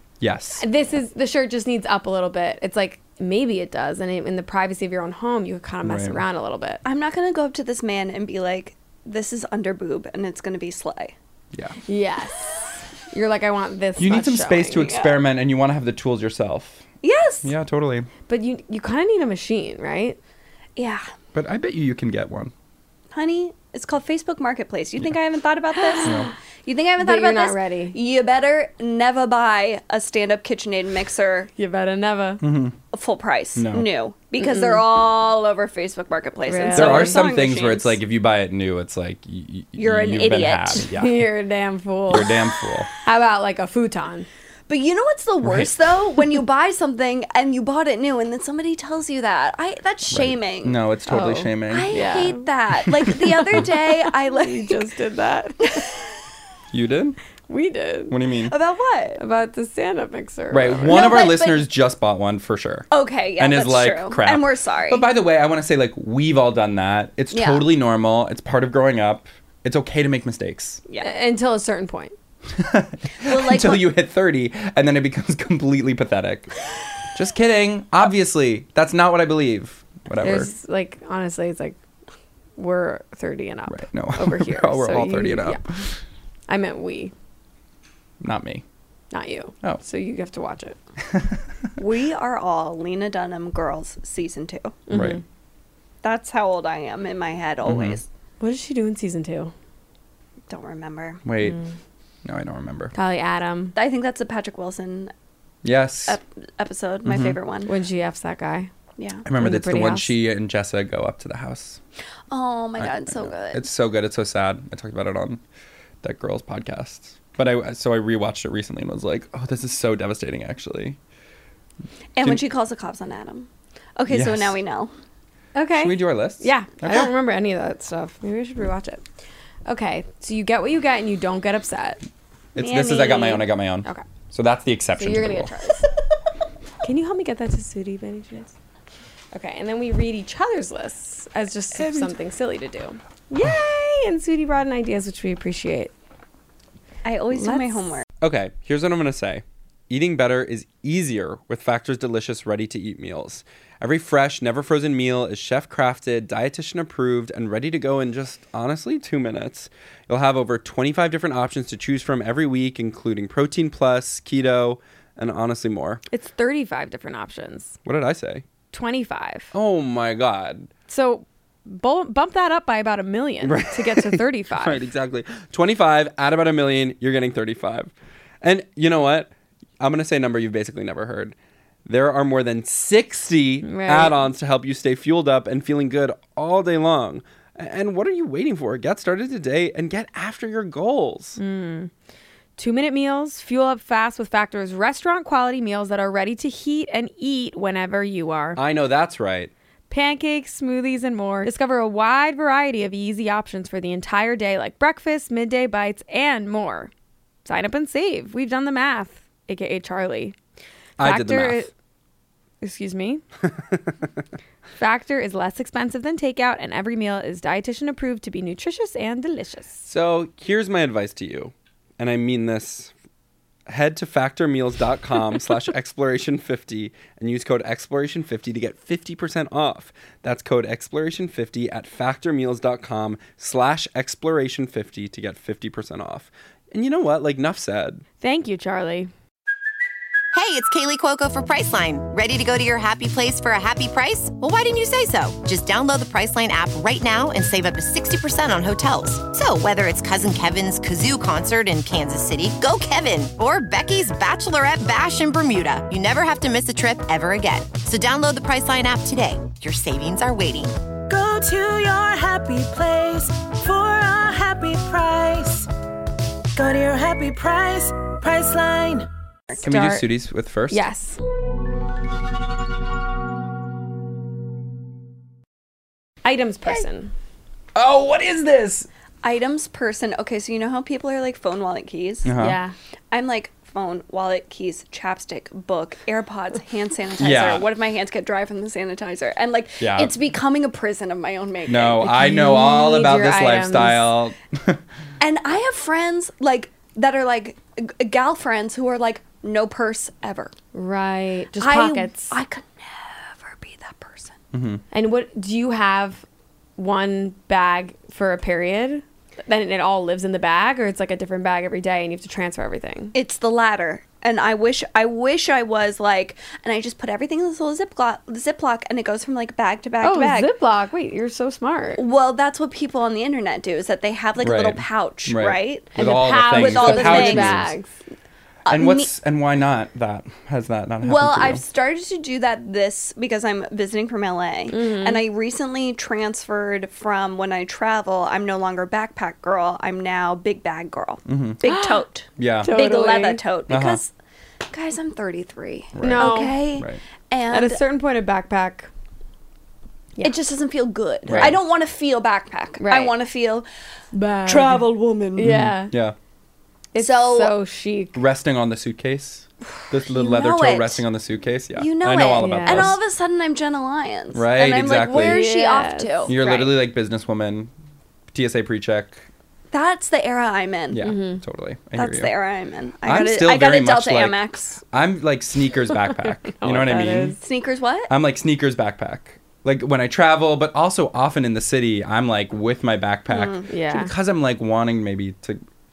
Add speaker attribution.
Speaker 1: Yes.
Speaker 2: this is the shirt just needs up a little bit. It's like maybe it does, and in in the privacy of your own home, you could kind of mess
Speaker 1: Right.
Speaker 2: around a little bit.
Speaker 3: I'm not going to go up to this man and be like, this is under boob and it's going to be sly.
Speaker 1: Yeah.
Speaker 2: Yes, you're like, I want this.
Speaker 1: You need
Speaker 2: much
Speaker 1: some space to
Speaker 2: showing."
Speaker 1: experiment and you want to have the tools yourself.
Speaker 3: Yes.
Speaker 1: Yeah, totally.
Speaker 2: but you you kind of need a machine, right?
Speaker 3: Yeah.
Speaker 1: But I bet you you can get one.
Speaker 3: honey, it's called Facebook Marketplace. You think I haven't thought about this? You think I haven't
Speaker 2: That
Speaker 3: thought about
Speaker 2: you're not
Speaker 3: this?
Speaker 2: ready.
Speaker 3: You better never buy a stand-up KitchenAid mixer
Speaker 2: You better never.
Speaker 1: Mm-hmm.
Speaker 3: full price
Speaker 1: No.
Speaker 3: new because they're all over Facebook Marketplace.
Speaker 2: Really?
Speaker 3: And so
Speaker 1: There
Speaker 3: are
Speaker 1: are some
Speaker 3: sewing
Speaker 1: things where it's like
Speaker 3: machines.
Speaker 1: if you buy it new, it's like y- y-
Speaker 3: You're an
Speaker 1: you've Been
Speaker 3: idiot.
Speaker 1: had. Yeah.
Speaker 2: You're a damn fool.
Speaker 1: You're a damn fool.
Speaker 2: How about like a futon?
Speaker 3: But you know what's the worst though? When you buy something and you bought it new and then somebody tells you that. I that's shaming.
Speaker 1: No, it's totally
Speaker 2: Oh.
Speaker 1: shaming.
Speaker 3: I
Speaker 2: Yeah.
Speaker 3: hate that. Like the other day I like
Speaker 2: Just did that.
Speaker 1: You did?
Speaker 2: we did.
Speaker 1: What do you mean?
Speaker 3: about what?
Speaker 2: About the stand-up mixer. or
Speaker 1: Right.
Speaker 2: whatever.
Speaker 1: One
Speaker 3: No,
Speaker 1: of our
Speaker 3: but- but-
Speaker 1: listeners just bought one for sure.
Speaker 3: Okay, yeah,
Speaker 1: and
Speaker 3: that's
Speaker 1: is like
Speaker 3: true.
Speaker 1: crap.
Speaker 3: And we're sorry.
Speaker 1: But by the way, I want to say like we've all done that. It's
Speaker 3: Yeah.
Speaker 1: totally normal. It's part of growing up. It's okay to make mistakes
Speaker 3: yeah.
Speaker 2: Until a certain point.
Speaker 3: Well, like
Speaker 1: until
Speaker 3: what-
Speaker 1: you hit 30 and then it becomes completely pathetic. Just kidding. Obviously, that's not what I believe. Whatever.
Speaker 2: There's like honestly, it's like we're thirty and up.
Speaker 1: Right, no,
Speaker 2: over
Speaker 1: we're
Speaker 2: here.
Speaker 1: all- we're all
Speaker 2: you-
Speaker 1: 30 and up.
Speaker 2: yeah. I meant we,
Speaker 1: Not me.
Speaker 2: not you.
Speaker 1: Oh.
Speaker 2: so you have to watch it.
Speaker 3: We are all Lena Dunham girls season two.
Speaker 2: Mm-hmm.
Speaker 1: Right.
Speaker 3: That's how old I am in my head
Speaker 1: Mm-hmm.
Speaker 3: always.
Speaker 2: What did she do in season two?
Speaker 3: Don't remember.
Speaker 1: Wait.
Speaker 2: Mm.
Speaker 1: No, I don't remember.
Speaker 2: Probably Adam
Speaker 3: I think that's the Patrick Wilson
Speaker 1: Yes.
Speaker 3: ep- episode, my favorite one.
Speaker 2: when she f's that guy.
Speaker 3: Yeah.
Speaker 1: Mm-hmm. I remember
Speaker 2: in the
Speaker 1: that's the
Speaker 2: pretty
Speaker 1: one
Speaker 2: house.
Speaker 1: she and Jessa go up to the house.
Speaker 3: Oh my
Speaker 1: I-
Speaker 3: god, it's
Speaker 1: I
Speaker 3: so
Speaker 1: know.
Speaker 3: good.
Speaker 1: It's so good. It's so sad. I talked about it on that girl's podcast. But I so I rewatched it recently and was like, oh, this is so devastating. Actually,
Speaker 3: and when
Speaker 1: can-
Speaker 3: she calls the cops on Adam. Okay, so
Speaker 1: Yes.
Speaker 3: now we know.
Speaker 2: Okay.
Speaker 1: should we do our list?
Speaker 2: yeah, I
Speaker 1: Okay.
Speaker 2: don't remember any of that stuff. Maybe I should rewatch it. Okay, so you get what you get and you don't get upset.
Speaker 1: It's this is I got my own. I got my own.
Speaker 2: Okay.
Speaker 1: So that's the
Speaker 2: So
Speaker 1: exception.
Speaker 2: you're
Speaker 1: to
Speaker 2: gonna
Speaker 1: the
Speaker 2: get
Speaker 1: rule.
Speaker 2: Charlie's. Can you help me get that to Sudie by any chance? Okay, and then we read each other's lists as just something silly to do. Yay! And Sudie brought in ideas, which we appreciate.
Speaker 3: I always do my
Speaker 2: Let's-
Speaker 3: homework.
Speaker 1: Okay, here's what I'm going to say. Eating better is easier with Factor's delicious ready to eat meals. Every fresh, never frozen meal is chef crafted, dietitian approved, and ready to go in just honestly two minutes. You'll have over 25 different options to choose from every week, including protein plus, keto, and honestly more.
Speaker 2: It's 35 different options.
Speaker 1: What did I say?
Speaker 2: 25.
Speaker 1: Oh my God.
Speaker 2: So bul- bump that up by about a million to get to 35.
Speaker 1: Right, exactly. 25, add about a million, you're getting 35. And you know what? I'm going to say a number you've basically never heard. There are more than 60
Speaker 2: Right.
Speaker 1: add ons to help you stay fueled up and feeling good all day long. A- And what are you waiting for? Get started today and get after your goals.
Speaker 2: Mm. Two minute meals, fuel up fast with Factor's restaurant quality meals that are ready to heat and eat whenever you are.
Speaker 1: I know that's right.
Speaker 2: Pancakes, smoothies, and more. Discover a wide variety of easy options for the entire day, like breakfast, midday bites, and more. Sign up and save. We've done the math, aka Charlie.
Speaker 1: I did the
Speaker 2: Factor
Speaker 1: math.
Speaker 2: i- excuse me. Factor is less expensive than takeout, and every meal is dietitian approved to be nutritious and delicious.
Speaker 1: So here's my advice to you, and I mean this. Head to factormeals.com slash exploration50 and use code exploration50 to get 50% off. That's code exploration50 at factormeals.com slash exploration50 to get 50% off. And you know what? Like, enough said.
Speaker 2: Thank you, Charlie.
Speaker 4: Hey, it's Kaylee Cuoco for Priceline. Ready to go to your happy place for a happy price? Well, why didn't you say so? Just download the Priceline app right now and save up to 60% on hotels. So, whether it's Cousin Kevin's Kazoo concert in Kansas City, go Kevin, or Becky's Bachelorette Bash in Bermuda, you never have to miss a trip ever again. So, download the Priceline app today. Your savings are waiting.
Speaker 5: Go to your happy place for a happy price. Go to your happy price, Priceline.
Speaker 1: Can we do
Speaker 2: Start-
Speaker 1: Sudie's with first?
Speaker 2: Yes. Items person.
Speaker 1: Oh, what is this?
Speaker 3: Items, person. Okay, so you know how people are like phone, wallet, keys?
Speaker 1: Uh-huh.
Speaker 2: Yeah.
Speaker 3: I'm like phone, wallet, keys, chapstick, book, AirPods, hand sanitizer.
Speaker 1: Yeah.
Speaker 3: What if my hands get dry from the sanitizer? And like,
Speaker 1: Yeah.
Speaker 3: it's becoming a prison of my own making.
Speaker 1: No, I know all
Speaker 2: need
Speaker 1: about
Speaker 2: your
Speaker 1: this
Speaker 2: items.
Speaker 1: lifestyle.
Speaker 3: And I have friends like that are like g- gal friends who are like no purse ever.
Speaker 2: Right. Just
Speaker 3: I-
Speaker 2: pockets.
Speaker 3: I, could never be that person.
Speaker 2: and what do you have one bag for a period? Then it all lives in the bag or it's like a different bag every day and you have to transfer everything.
Speaker 3: It's the latter. And I wish I wish I was like and I just put everything in this little ziploc ziploc and it goes from like bag to bag
Speaker 2: Oh,
Speaker 3: to bag.
Speaker 2: Ziploc. Wait, you're so smart.
Speaker 3: well, that's what people on the internet do is that they have like a little
Speaker 1: Right.
Speaker 3: pouch,
Speaker 1: Right.
Speaker 3: right?
Speaker 1: With
Speaker 2: the
Speaker 1: all the
Speaker 2: pouch
Speaker 1: things,
Speaker 3: With all
Speaker 1: the
Speaker 3: the
Speaker 1: pouch moves.
Speaker 3: things.
Speaker 2: bags.
Speaker 1: And
Speaker 2: Uh,
Speaker 3: me-
Speaker 1: what's and why not that? Has that not happened?
Speaker 3: Well,
Speaker 1: for you?
Speaker 3: I've started to do that this because I'm visiting from LA.
Speaker 1: Mm-hmm.
Speaker 3: And I recently transferred from when I travel, I'm no longer backpack girl. I'm now big bag girl.
Speaker 1: Mm-hmm.
Speaker 3: Big tote.
Speaker 1: Yeah.
Speaker 3: Big
Speaker 2: Totally.
Speaker 3: leather tote. Because, guys, I'm 33.
Speaker 2: No.
Speaker 3: Okay.
Speaker 1: Uh-huh. Right.
Speaker 2: At
Speaker 3: And
Speaker 2: a certain point, a backpack.
Speaker 3: it just doesn't feel good.
Speaker 1: Right.
Speaker 3: I don't want to feel backpack. I
Speaker 2: Right.
Speaker 3: want to feel
Speaker 2: Bag. Mm.
Speaker 3: travel woman.
Speaker 2: Yeah. Mm-hmm.
Speaker 1: Yeah.
Speaker 2: It's
Speaker 3: So-
Speaker 2: so chic.
Speaker 1: Resting on the suitcase. This little
Speaker 3: You
Speaker 1: leather
Speaker 3: know
Speaker 1: toe
Speaker 3: it.
Speaker 1: resting on the suitcase. Yeah.
Speaker 3: You know
Speaker 1: I know
Speaker 3: it.
Speaker 1: all about
Speaker 2: Yeah.
Speaker 1: this.
Speaker 3: And all of a sudden, I'm Jenna Lyons.
Speaker 1: Right,
Speaker 3: And I'm
Speaker 1: exactly.
Speaker 3: like, where is she off
Speaker 2: Yes.
Speaker 3: to?
Speaker 1: You're
Speaker 2: Right.
Speaker 1: literally like businesswoman, TSA pre-check.
Speaker 3: That's the era I'm in.
Speaker 1: Yeah, totally. I
Speaker 3: Mm-hmm. That's
Speaker 1: hear you.
Speaker 3: the era I'm in. I
Speaker 1: I'm
Speaker 3: got a,
Speaker 1: still
Speaker 3: I got
Speaker 1: very
Speaker 3: a
Speaker 1: much
Speaker 3: Delta
Speaker 1: like-
Speaker 3: Amex.
Speaker 1: I'm like sneakers backpack. you know
Speaker 2: what
Speaker 1: what I
Speaker 2: that
Speaker 1: mean?
Speaker 2: is.
Speaker 3: Sneakers what?
Speaker 1: I'm like sneakers backpack. Like when I travel, but also often in the city, I'm like with my backpack.
Speaker 3: Mm,
Speaker 2: yeah.
Speaker 1: Because I'm like wanting maybe to